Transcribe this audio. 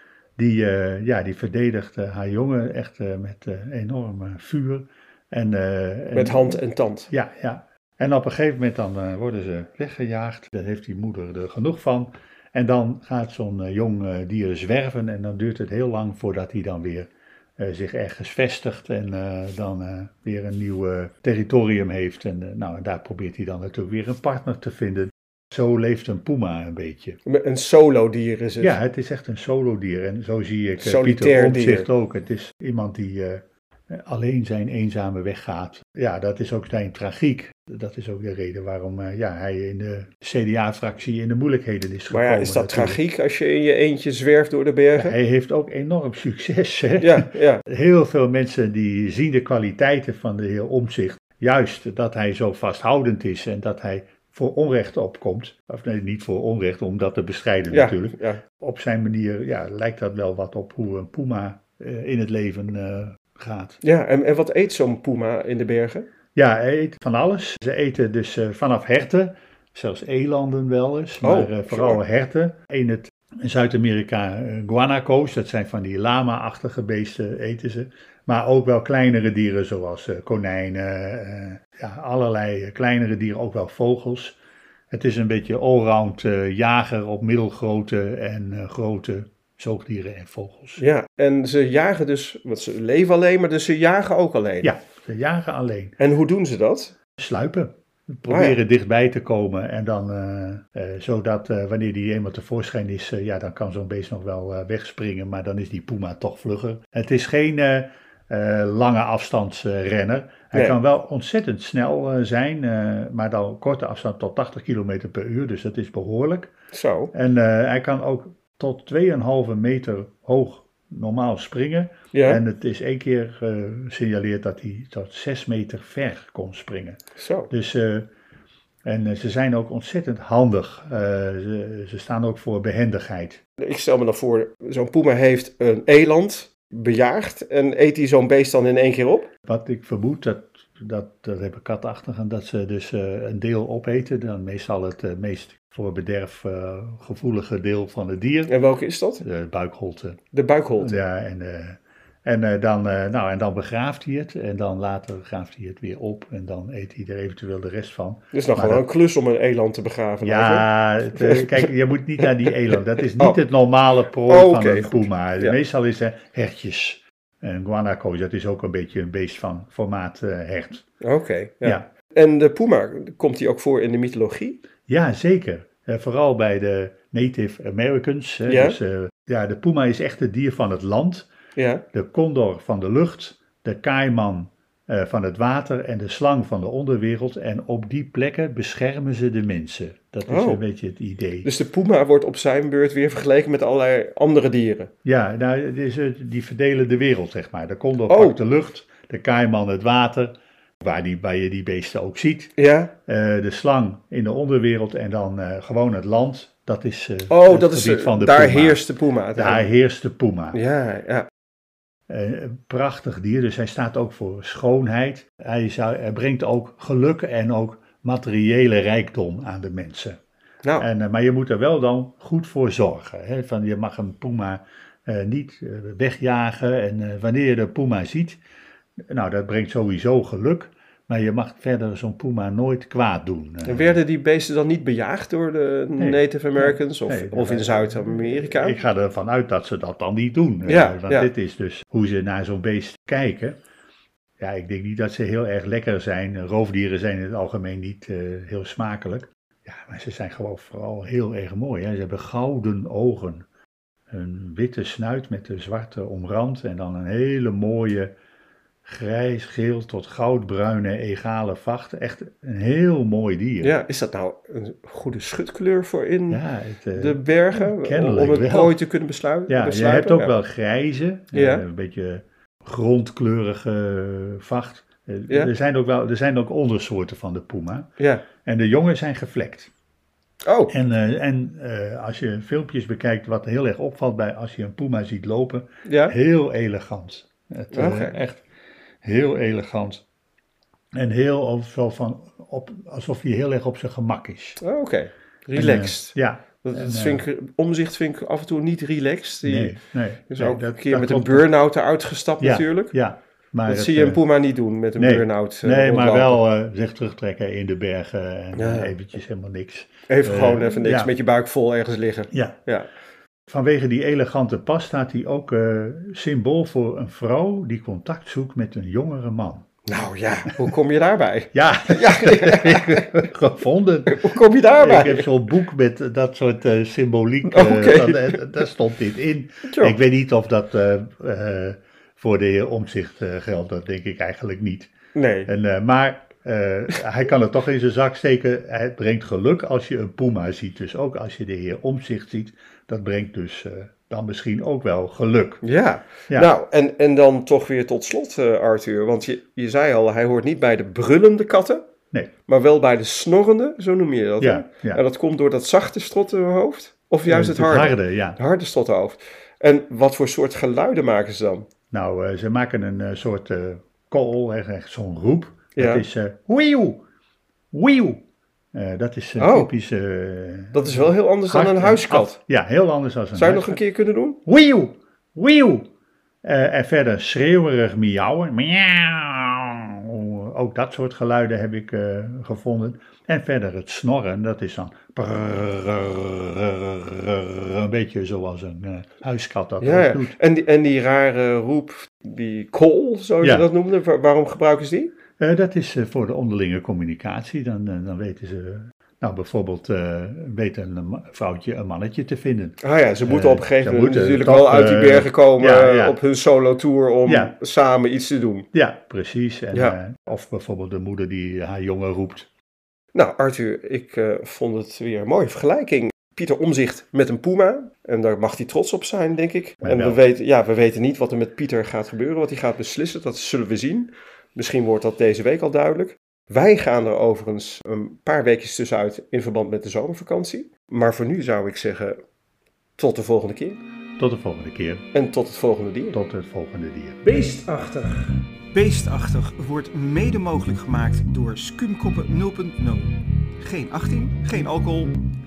die, eh, ja, die verdedigt eh, haar jongen echt eh, met eh, enorm eh, vuur. En, eh, en- met hand en tand. Ja, ja. En op een gegeven moment dan eh, worden ze weggejaagd. Daar heeft die moeder er genoeg van. En dan gaat zo'n eh, jong eh, dier zwerven en dan duurt het heel lang voordat hij dan weer eh, zich ergens vestigt en eh, dan eh, weer een nieuw eh, territorium heeft. En eh, nou, en daar probeert hij dan natuurlijk weer een partner te vinden. Zo leeft een puma een beetje. Een solo dier is het. Ja, het is echt een solodier. En zo zie ik eh, Dus- Solitair Pieter dier. Omtzigt ook. Het is iemand die eh, alleen zijn eenzame weg gaat. Ja, dat is ook zijn tragiek. Dat is ook de reden waarom eh, ja, hij in de CDA-fractie in de moeilijkheden is maar gekomen. ja, is dat natuurlijk. tragiek als je in je eentje zwerft door de bergen? Hij heeft ook enorm succes. Hè? Ja, ja. Heel veel mensen die zien de kwaliteiten van de heer Omtzigt. juist dat hij zo vasthoudend is en dat hij voor onrecht opkomt. Of nee, niet voor onrecht, om dat te bestrijden Ja, natuurlijk. ja. Op zijn manier ja, lijkt dat wel wat op hoe een puma eh, in het leven eh, gaat. ja en, en wat eet zo'n puma in de bergen? Ja, hij eet van alles. Ze eten dus eh, vanaf herten, zelfs elanden wel eens, maar Oh, eh, vooral zo. herten. In het in Zuid-Amerika eh, guanaco's, dat zijn van die lama-achtige beesten, eten ze. Maar ook wel kleinere dieren zoals eh, konijnen, eh, ja, allerlei eh, kleinere dieren, ook wel vogels. Het is een beetje allround eh, jager op middelgrote en eh, grote zoogdieren en vogels. Ja, en ze jagen dus, want ze leven alleen, maar dus ze jagen ook alleen. Ja, ze jagen alleen. En hoe doen ze dat? sluipen. Proberen dichtbij te komen en dan, eh, eh, zodat eh, wanneer die eenmaal tevoorschijn is, eh, ja, dan kan zo'n beest nog wel eh, wegspringen, maar dan is die puma toch vlugger. Het is geen eh, eh, lange afstandsrenner. Hij Nee. kan wel ontzettend snel eh, zijn, eh, maar dan korte afstand tot 80 km per uur, dus dat is behoorlijk. Zo, En eh, hij kan ook tot 2,5 meter hoog normaal springen. ja, En het is één keer gesignaleerd dat hij tot 6 meter ver kon springen. zo. Dus, eh, en eh, ze zijn ook ontzettend handig. Eh, ze, ze staan ook voor behendigheid. Ik stel me dan voor, zo'n puma heeft een eland bejaagd en eet hij zo'n beest dan in één keer op? Wat ik vermoed, dat, dat, dat hebben katachtigen, dat ze dus eh, een deel opeten. Dan meestal het eh, meest voor bederf eh, gevoelige deel van het dier. En welke is dat? De buikholte. De buikholt. Ja, en, eh, en, eh, dan, eh, nou, en dan begraaft hij het. En dan later graaft hij het weer op. En dan eet hij er eventueel de rest van. Dus nog Maar wel een dat- klus om een eland te begraven. eigenlijk. Ja, het, eh, kijk, je moet niet naar die eland. Dat is niet Oh. het normale prooi Oh, van oké, een goed. puma. Dus Ja. Meestal is er hertjes. En guanaco, dat is ook een beetje een beest van formaat eh, hert. Oké. ja. Ja, ja. En de puma, komt die ook voor in de mythologie? zeker. Eh, vooral bij de Native Americans. hè. Ja. Dus, eh, ja, de puma is echt het dier van het land. Ja, De condor van de lucht. De kaiman eh, van het water. En de slang van de onderwereld. En op die plekken beschermen ze de mensen. Dat is Oh. een beetje het idee. dus de puma wordt op zijn beurt weer vergeleken met allerlei andere dieren. Ja, nou, het is, eh, die verdelen de wereld, zeg maar. De condor Oh. pakt de lucht, de kaiman het water, waar, die, waar je die beesten ook ziet. Ja, Eh, de slang in de onderwereld en dan eh, gewoon het land. Dat is eh, oh, het dat is, gebied van de daar puma. heerst de puma. Daar heerst de puma. Ja, ja, Eh, een prachtig dier, dus hij staat ook voor schoonheid. Hij, zou, hij brengt ook geluk en ook materiële rijkdom aan de mensen. nou, En, eh, maar je moet er wel dan goed voor zorgen. Hè? Van, je mag een puma eh, niet eh, wegjagen. En eh, wanneer je de puma ziet, nou dat brengt sowieso geluk. Maar je mag verder zo'n puma nooit kwaad doen. eh. en werden die beesten dan niet bejaagd door de Nee. Native Americans of, Nee, of in eh, Zuid-Amerika? Ik ga ervan uit dat ze dat dan niet doen. eh, Ja, want ja. dit is dus hoe ze naar zo'n beest kijken. Ja, ik denk niet dat ze heel erg lekker zijn. Roofdieren zijn in het algemeen niet eh, heel smakelijk. Ja, maar ze zijn gewoon vooral heel erg mooi. Hè. Ze hebben gouden ogen. Een witte snuit met een zwarte omrand. En dan een hele mooie grijs-geel tot goudbruine egale vacht. Echt een heel mooi dier. Ja, is dat nou een goede schutkleur voor in Ja, het, eh, de bergen? kennelijk om het wel. prooi te kunnen besluiten? Ja, je besluipen? hebt ook Ja. wel grijze, Ja. eh, een beetje grondkleurige eh, vacht. Eh, Ja. Er, zijn ook wel, er zijn ook ondersoorten van de puma. Ja. En de jongen zijn gevlekt. Oh, En, eh, en eh, als je filmpjes bekijkt, wat heel erg opvalt bij als je een puma ziet lopen, ja. heel elegant. Het, eh, Oké. Echt heel elegant. En heel of- zo van, op, alsof hij heel erg op zijn gemak is. Oh, Oké, En, eh, relaxed. ja. Dat, En, dat eh, vind ik, omzicht vind ik af en toe niet relaxed. Die nee, nee. is nee, ook dat- een keer dat met een klopt. burn-out eruit gestapt Ja, natuurlijk. Ja, maar dat het, zie je een eh, Puma niet doen met een nee. burn-out. eh, Nee, maar rondlopen. wel eh, zich terugtrekken in de bergen en Ja. eh, eventjes helemaal niks. Even eh, gewoon even niks ja. met je buik vol ergens liggen. Ja. Ja. Vanwege die elegante pas staat hij ook eh, symbool voor een vrouw die contact zoekt met een jongere man. Nou ja, hoe kom je daarbij? Ja, Ja, gevonden. hoe kom je Ik daarbij? heb zo'n boek met eh, dat soort eh, symboliek. Oké. eh, van, eh, daar stond dit in. Tjoh. Ik weet niet of dat eh, eh, voor de heer Omzicht eh, geldt. Dat denk ik eigenlijk niet. Nee, En, eh, maar eh, hij kan het toch in zijn zak steken. Het brengt geluk als je een puma ziet. Dus ook als je de heer Omzicht ziet, dat brengt dus eh, dan misschien ook wel geluk. Ja, Ja. nou en, en dan toch weer tot slot eh, Arthur. Want je, je zei al, hij hoort niet bij de brullende katten. Nee. Maar wel bij de snorrende, zo noem je dat. hè? Ja, ja. Eh, En dat komt door dat zachte strottenhoofd? Of juist het harde? harde ja. Het harde strottenhoofd. En wat voor soort geluiden maken ze dan? Nou, eh, ze maken een eh, soort eh call, hè, echt zo'n roep. Ja. Dat is eh wieuw, wieuw. Eh, dat is eh Oh. typisch... eh, Dat is wel heel anders dan hard een en huiskat. af. Ja, heel anders dan een Zou je nog huiskat. een keer kunnen doen? Wieuw, wieuw. Eh, en verder schreeuwerig miauwen. Miauw. Ook dat soort geluiden heb ik eh, gevonden. En verder het snorren, dat is dan... Een beetje zoals een eh, huiskat dat Ja, ook ja. doet. En die, en die rare roep, die call, zoals Ja. je dat noemde. wa- Waarom gebruiken ze die? Eh, dat is eh, voor de onderlinge communicatie. Dan, eh, dan weten ze, nou bijvoorbeeld, eh weet een ma- vrouwtje een mannetje te vinden. Ah ja, ze moeten Eh, op een gegeven ze moment moeten natuurlijk toch, wel uit die eh, bergen komen ja, eh, ja. op hun solo tour om Ja. samen iets te doen. Ja, precies. En, Ja. eh, of bijvoorbeeld de moeder die haar jongen roept. Nou, Arthur, ik eh, vond het weer een mooie vergelijking. Pieter Omzicht met een Puma. En daar mag hij trots op zijn, denk ik. Maar en we wel. weten, ja, we weten niet wat er met Pieter gaat gebeuren, wat hij gaat beslissen. Dat zullen we zien. Misschien wordt dat deze week al duidelijk. Wij gaan er overigens een paar weekjes tussenuit in verband met de zomervakantie. Maar voor nu zou ik zeggen, tot de volgende keer. Tot de volgende keer. En tot het volgende dier. Tot het volgende dier. Beestachtig. Beestachtig wordt mede mogelijk gemaakt door Skumkoppen 0.0. Geen 18, geen alcohol.